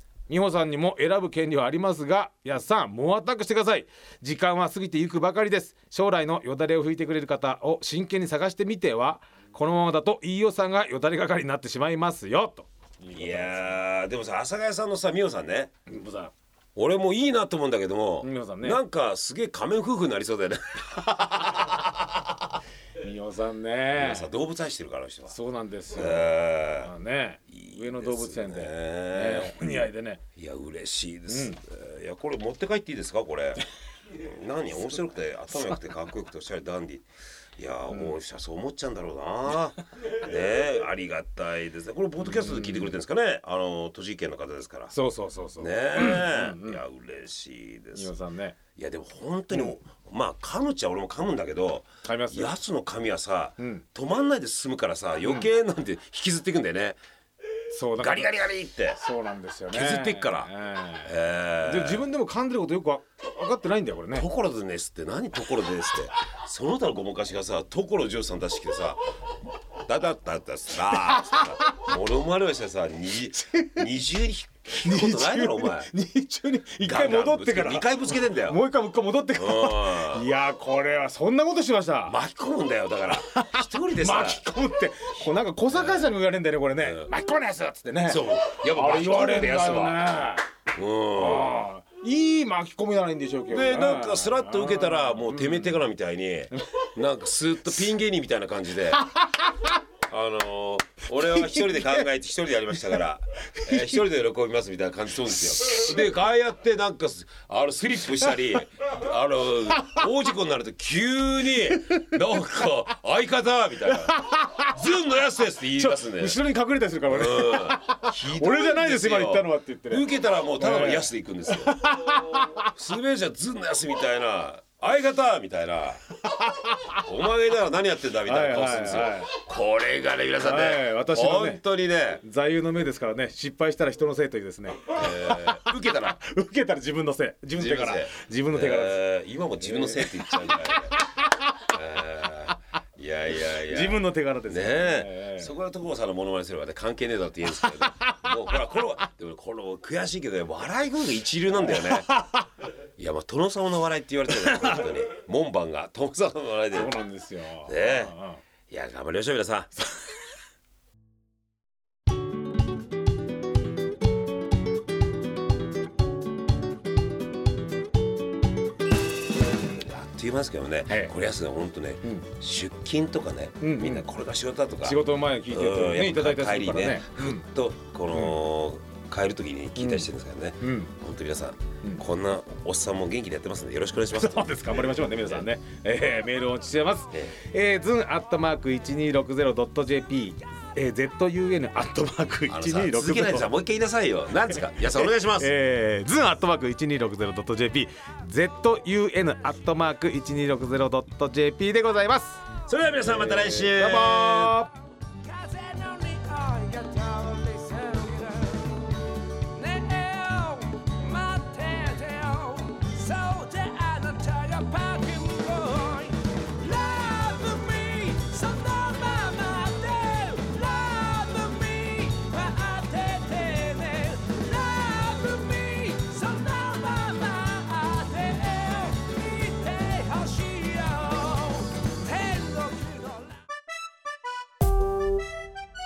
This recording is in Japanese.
美穂さんにも選ぶ権利はありますが安さん猛アタックしてください時間は過ぎていくばかりです将来のよだれを拭いてくれる方を真剣に探してみてはこのままだと飯尾さんがよだれ係になってしまいますよといやーでもさ阿佐ヶ谷さんのさ美穂さんね美穂さん俺もいいなと思うんだけども、美穂さんねなんかすげえ仮面夫婦になりそうだよね美穂さんねさ動物愛してるからあ の人は、そうなんですよ。えまあね、ー上野動物園で、いいねすねお似合いでね。いや嬉しいです、いやこれ 持って帰っていいですかこれ何面白くて頭良くてかっこよくておしゃれダンディいやーもうさそう思っちゃうんだろ うなねえありがたいですねこれポッドキャストで聞いてくれてるんですかねあの栃木県の方ですからねそうそうそうそう。えいや嬉しいです伊代さんね。いやでも本当にもう、まあ噛むっちゃ俺も噛むんだけど噛みますよやつの噛みはさ、ん止まんないで進むからさ余計なんて引きずっていくんだよね、そうだガリガリガリってそうなんですよね。削っていくからえええでー、自分でも噛んでることよくわ分かってないんだよこれねと。ころでねすって何ところでですってその他のごまかしがさところじょうさん出してきてさ「ダダダダスラー」つってさモノマネをしてさに二重に引くことないだろお前二重に一回戻ってから。 2回ぶつけてんだよもう一回もう一回戻ってから。ういやーこれはそんなことしました。巻き込むんだよだから一人でさ巻き込むってこうなんか小堺さんにも言われるんだよねこれね、うん巻き込むやつっつってねそうやっぱあれ巻き言わ込れむるんんだだやつはよねうんいい巻き込みならいいんでしょうけどねでなんかスラッと受けたらもうてめえてからみたいになんかスーッとピン芸人みたいな感じ であのー俺は一人で考えて一人でやりましたから、えー一人で喜びますみたいな感じそうですよでああやってなんかすあのスリップしたりあの大事故になると急になんか相方みたいな「ズンのやつです」って言い出すんで後ろに隠れたりするから俺、ね俺じゃないです今言ったのはって言ってね受けたらもうただの安で行くん ですよ滑りじゃずんの安みたいな相方みたいなお前なら何やってんだみたいな顔するんですよ、はいはいはいこれがね皆さんね,、はい私のね本当にね、座右の銘ですからね失敗したら人のせいというです ねえー受けたら受けたら自分のせい自分の手から自自分分のの手か手からでらす、えー今も自分のせいって言っちゃうんじゃない、えーいやいやいや自分の手柄ですねええ、そこは所さんのモノマネすればね関係ねえだって言うんですけど、ね、 もうほらこのでもこの悔しいけどね笑い声が一流なんだよ ねいやまあ殿様の笑いって言われてるよ本当に門番が殿様の笑いでそうなんですよ、ねえいや頑張りましょう皆さんあっという間ですけどね、はいこれやすが本当ね、ん出勤とかね、うんうんみんなこれが仕事だとか仕事の前に聞いてるとうんねいただいたり帰するかりらねねふっとこの、帰る時に聞いたりしてるんですからね、うんうん本当皆さん、うんこんなおっさんも元気でやってますんでよろしくお願いします そうです頑張りましょうね皆さんね、えー、メールをお待ちしてますええー、ズンアットマーク 1260.jp えー、ZUN アットマークあのさ続けないでさ 1260.jp もう一回言いなさいよな んですか皆さんお願いします、えー、ズンアットマーク 1260.jp ZUN アットマーク 1260.jp でございます それでは皆さんまた来週、どうも Cause I don't need oh, all your dolly soldiers. Now, my tattoo, soldier, I don't tell your pocket boy. Love me, so no mama do. Love me, but I did it. Love me, so no mama do. Ite hoshio, tendo kilo.